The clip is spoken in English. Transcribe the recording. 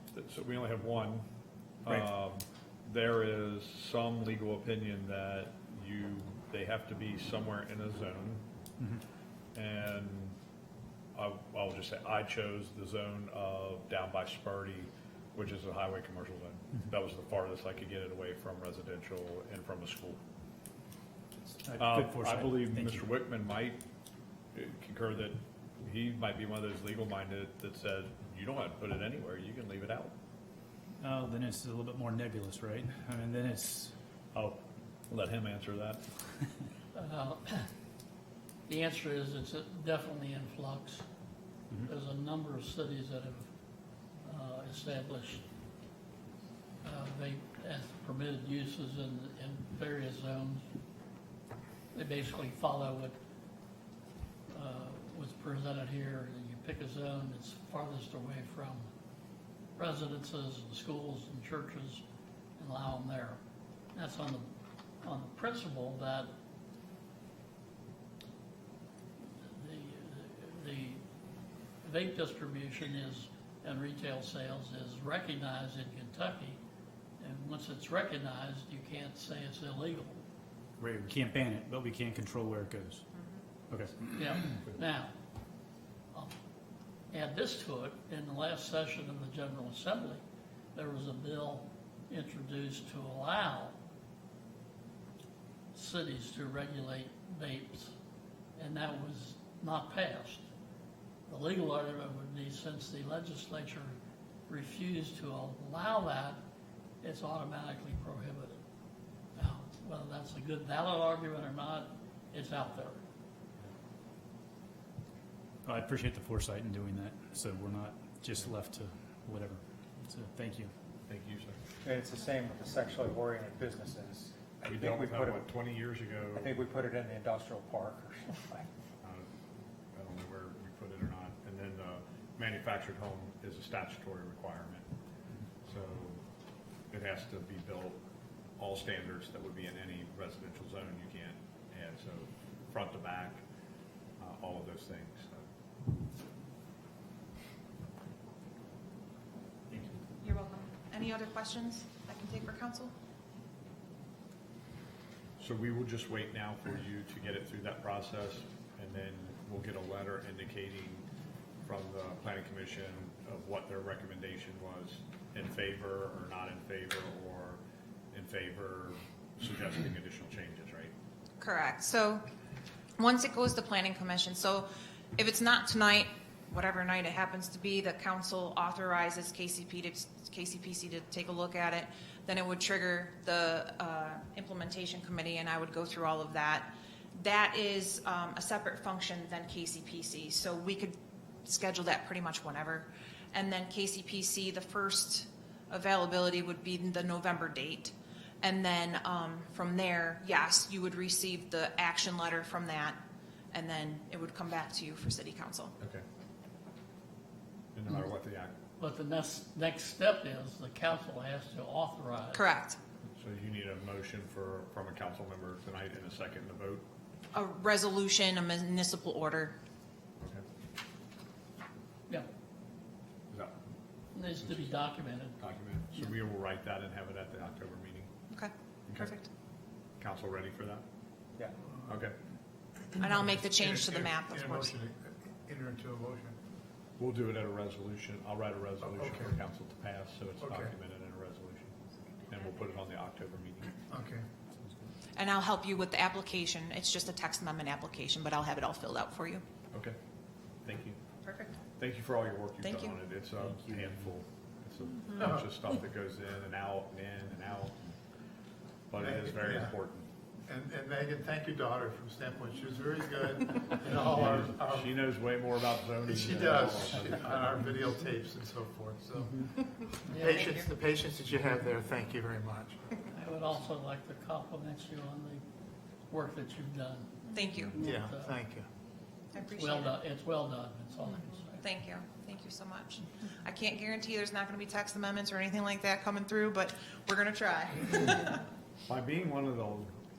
Th- So we only have one. Right. Um, There is some legal opinion that you, they have to be somewhere in a zone. Mm-hmm. And I, I'll just say, I chose the zone of down by Sparty, which is a highway commercial zone. Mm-hmm. That was the farthest I could get it away from residential and from a school. Uh, Um, good foresight. I believe Thank you. Mr. Wickman might uh, concur that he might be one of those legal-minded that said, you don't have to put it anywhere, you can leave it out. Oh, then it's a little bit more nebulous, right? I mean, then it's, Oh. I'll let him answer that. Uh, The answer is it's definitely in flux. There's a number of cities that have uh, established, uh, they, as permitted uses in, in various zones. They basically follow what uh, was presented here, and you pick a zone that's farthest away from residences and schools and churches and allow them there. That's on the, on the principle that the, the vape distribution is, and retail sales is recognized in Kentucky. And once it's recognized, you can't say it's illegal. right, we can't ban it, but we can't control where it goes. Okay, Yeah, now, I'll add this to it, in the last session of the General Assembly, there was a bill introduced to allow cities to regulate vapes, and that was not passed. The legal argument would be since the legislature refused to allow that, it's automatically prohibited. Now, whether that's a good valid argument or not, it's out there. I appreciate the foresight in doing that, so we're not just left to whatever. So, thank you. Thank you, sir. And it's the same with the sexually oriented businesses. I We think dealt we with that, put it, what, twenty years ago? I think we put it in the industrial park or something. Uh, I don't know where we put it or not. And then, uh, manufactured home is a statutory requirement. So it has to be built, all standards that would be in any residential zone you can't add, so front to back, uh, all of those things, so. You're welcome. Any other questions I can take for council? So we will just wait now for you to get it through that process, and then we'll get a letter indicating from the planning commission of what their recommendation was, in favor or not in favor, or in favor suggesting additional changes, right? Correct. So, once it goes to planning commission, so if it's not tonight, whatever night it happens to be, the council authorizes KCP to, KCPC to take a look at it, then it would trigger the, uh, implementation committee and I would go through all of that. That is, um, a separate function than KCPC, so we could schedule that pretty much whenever. And then KCPC, the first availability would be the November date. And then um, from there, yes, you would receive the action letter from that, and then it would come back to you for city council. Okay. And no matter what the act, But the next, next step is the council has to authorize. Correct. so you need a motion for, from a council member tonight and a second to vote? A resolution, a municipal order. Okay. Yeah, Is that needs to be documented. documented? So we will write that and have it at the October meeting. Okay, perfect. Council ready for that? Yeah. Okay. And I'll make the change to the In a- map, in of a course. motion, Enter into a motion. We'll do it at a resolution. I'll write a resolution for Okay. council to pass, so it's Okay. documented in a resolution. And we'll put it on the October meeting. Okay. And I'll help you with the application. It's just a text amendment application, but I'll have it all filled out for you. Okay. Thank you. Perfect. Thank you for all your work you've Thank done on you. it. It's a handful. It's Mm-hmm. a bunch of stuff that goes in and out and in and out. But it is very Yeah. important. And, and Megan, thank your daughter from standpoint. She was very good in all our, our, She knows way more about zoning. she than all of does, us. she- on our videotapes and so forth, so. Mm-hmm. The Yeah. Patience, the patience that you have there, thank you very much. I would also like to compliment you on the work that you've done. Thank you. Yeah, It's, uh, thank you. I it's appreciate Well it. done, it's well done, that's all I can say. Thank you. Thank you so much. I can't guarantee there's not going to be text amendments or anything like that coming through, but we're going to try. By being one of the